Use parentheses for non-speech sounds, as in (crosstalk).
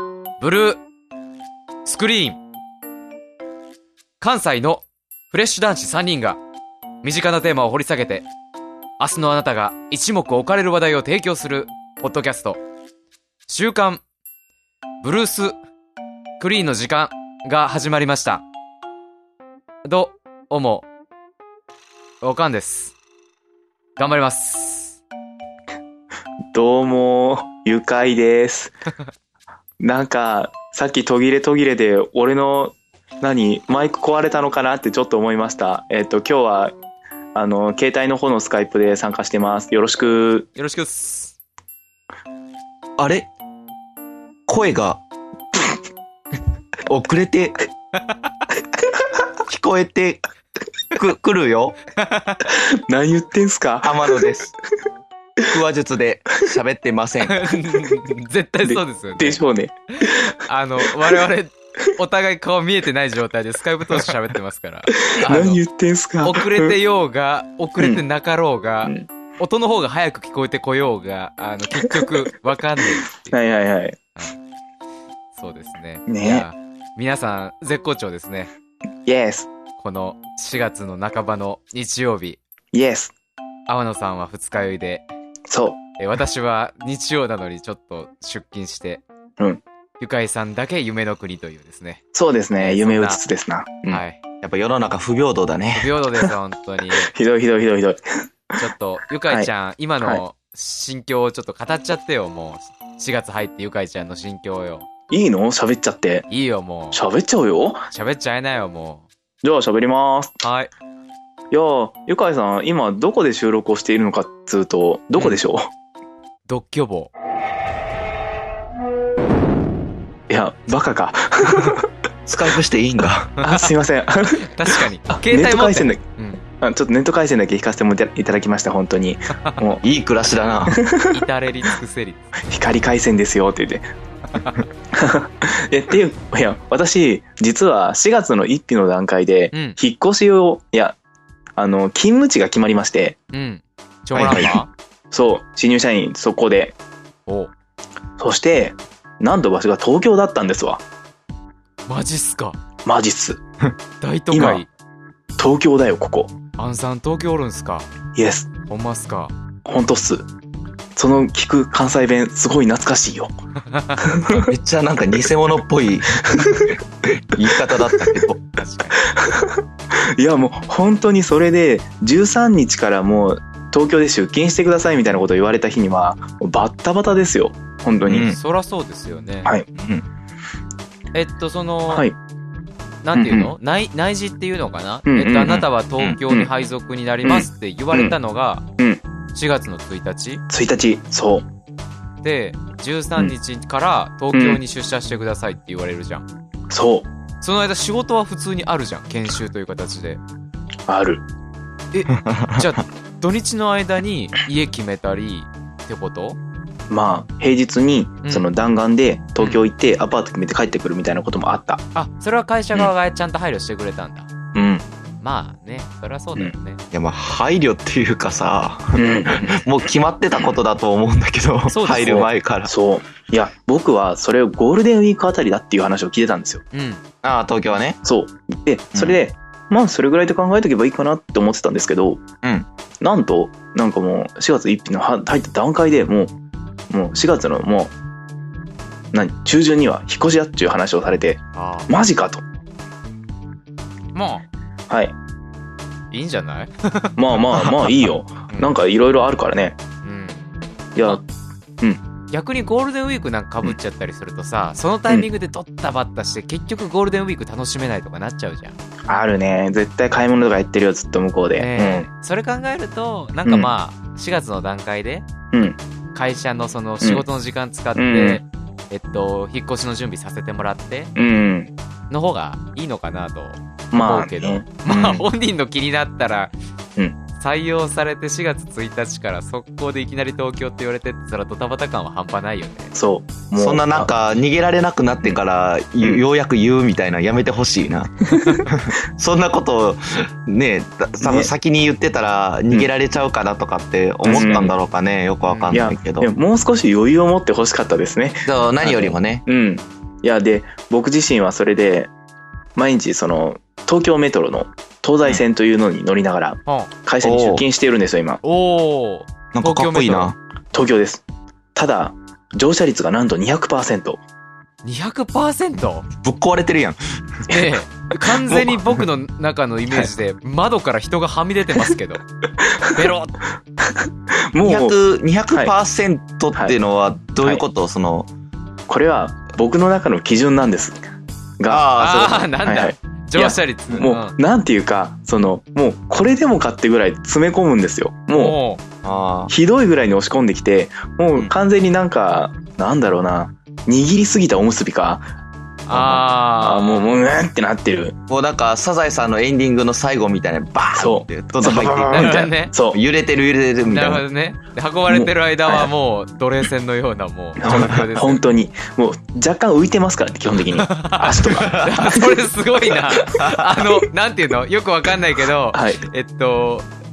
ブルースクリーン関西のフレッシュ男子3人が身近なテーマを掘り下げて明日のあなたが一目置かれる話題を提供するポッドキャスト週刊ブルースクリーンの時間が始まりましたどうもおかんです頑張りますどうも、愉 (laughs) 快です。なんか、さっき途切れ途切れで、俺の、何、マイク壊れたのかなってちょっと思いました。えっと、今日は、あの、携帯の方のスカイプで参加してます。よろしく。よろしくっすあれ声が、 (laughs) 遅れて、聞こえて、く、くるよ。何言ってんすか天野です。腹話術で喋ってません。絶対そうですよねでしょうね。あの我々お互い顔見えてない状態でスカイプ通して喋ってますからあの何言ってんすか遅れてようが遅れてなかろうが、うん音の方が早く聞こえてこようがあの結局わかんないっていうはいはいはい。そうですねねいや皆さん絶好調ですねイエス。この4月の半ばの日曜日イエス。天野さんは二日酔いでそえー私は日曜なのにちょっと出勤して、うんゆかいさんだけ夢の国というですねう。、そうですえね。ー夢そんうなつつですな。うんはいやっぱ世の中不平等だね。不平等です本当にちひどいひどいひどいひどい。ょっとゆかいちゃん、今はの心境をちょっと語っちゃってよもう4月入ってゆかいちゃんの心境よいいの喋っちゃって。いいよもう喋っちゃうよ。喋っちゃいなよもじゃあ喋ります。うはいいやーゆかいさん、今どこで収録をしているのかっつうと、どこでしょう、独居房いや、バカか。スカイプしていいんだ。あすいません。確か (laughs) に (laughs) 携ネッ帯ト持っ回て線だけ、うんあちょっとネット回線だけ引かせてもらっていただきました、本当に。もいい暮らしだな。至れり尽くせりう、光回線ですよって (laughs) 言って。え、っていう、いや、私、実は4月の1日の段階でう、ん引っ越しを、いや、あの、勤務地が決まりまして、うん長男はいはそう、新入社員、そこで。おそして、なんと場所が東京だったんですわ。マジっすかマジっす。大都会東京だよ、ここ。アンさん東京おるんすかイエス。ほんまっすかほんとっす。その聞く関西弁すごい懐かしいよ。めっちゃなんか偽物っぽい (laughs) 言い方だったけど。確かにいやもう本当にそれで13日からもう東京で出勤してくださいみたいなことを言われた日にはもうバッタバタですよ。本当に。うんそらそうですよね。はいうんえっと、その、はい。なんていうの、内内示っていうのかな、うんうんうんえっと、あなたは東京に配属になりますって言われたのが、うん4月の1日1日、そう。で、13日から東京に出社してくださいって言われるじゃん。そう。その間仕事は普通にあるじゃん。研修という形 (laughs) で。ある。じゃあ、土日の間に家決めたりってことまあ平日にうんその弾丸で東京行ってアパート決めて帰ってくるみたいなこともあった。あ、それは会社側がちゃんと配慮してくれたんだ。うん。まあね、そりゃそうだよね。いやまあ配慮っていうかさ、うん。もう決まってたことだと思うんだけど、そうです入る前から。そう。いや、僕はそれをゴールデンウィークあたりだっていう話を聞いてたんですよ。うん。ああ、東京はね。そう。で、それで、まあ、それぐらいで考えとけばいいかなって思ってたんですけど、うんなんと、なんかもう、4月1日のは入った段階でもう、もう4月のもう、何、中旬には引っ越しだっていう話をされて、ああ。マジかと。まあ、はい。いいんじゃないまあま (laughs) あまあいいよ。なんかいろいろあるからね。うん、いや、逆にゴールデンウィークなんか被っちゃったりするとさ、そのタイミングで取ったばったして結局ゴールデンウィーク楽しめないとかなっちゃうじゃん、ねあるね。絶対買い物とかやってるよ、ずっと向こうで。えそれ考えるとなんかまあ、4月の段階でうん。会社のその仕事の時間使って、うんうんえっと引っ越しの準備させてもらってうん。うん。の方がいいのかなとま思あ、うけね、ど、うんまあ本人の気になったら、うん採用されて4月1日から速攻でいきなり東京って言われてそらドタバタ感は半端ないよねそう。もうそんななん、か逃げられなくなってからゆようやく言うみたいなやめてほしいなそんなことねた多分ね先に言ってたら逃げられちゃうかなとかって思ったんだろうかねよくわかんいや、ないけどでももう少し余裕を持ってほしかったですね。そう何よりもねうん。いや、で、僕自身はそれで、毎日、その、東京メトロの東西線というのに乗りながら、うん会社に出勤しているんですよ、今。おおなんかかっこいいな東京です。ただ、乗車率がなんと200%。 200%? ぶっ壊れてるやんねえ (laughs) 完全に僕の中のイメージで窓から人がはみ出てますけ (laughs) どベロッもう、 200 200%っていうのはどういうこと、そのこれは僕の中の基準なんです。が、ああああーなんだ、はいはい乗車率もう、なんていうか、その、もう、これでもかってぐらい詰め込むんですよ。うんもう、もそうあひどいぐらいに押し込んできて、もううん完全になんか、なんだろうな、握りすぎたおむすびか、うあああーもう、もう、うーんってなってる。ーもうなんかサザエさんのエンディングの最後みたいなバーンってどんどん入っていくなうるんほどねそう。揺れてる揺れてるみたないるほなどねで運ばれてる間はもう奴隷船のようなも (laughs) う状況です本当に。もう、若干浮いてますからね、基本的に。足とか。 (laughs) あそれすごい (laughs) なあのなんていうのよくわかんないけどはい。えっと、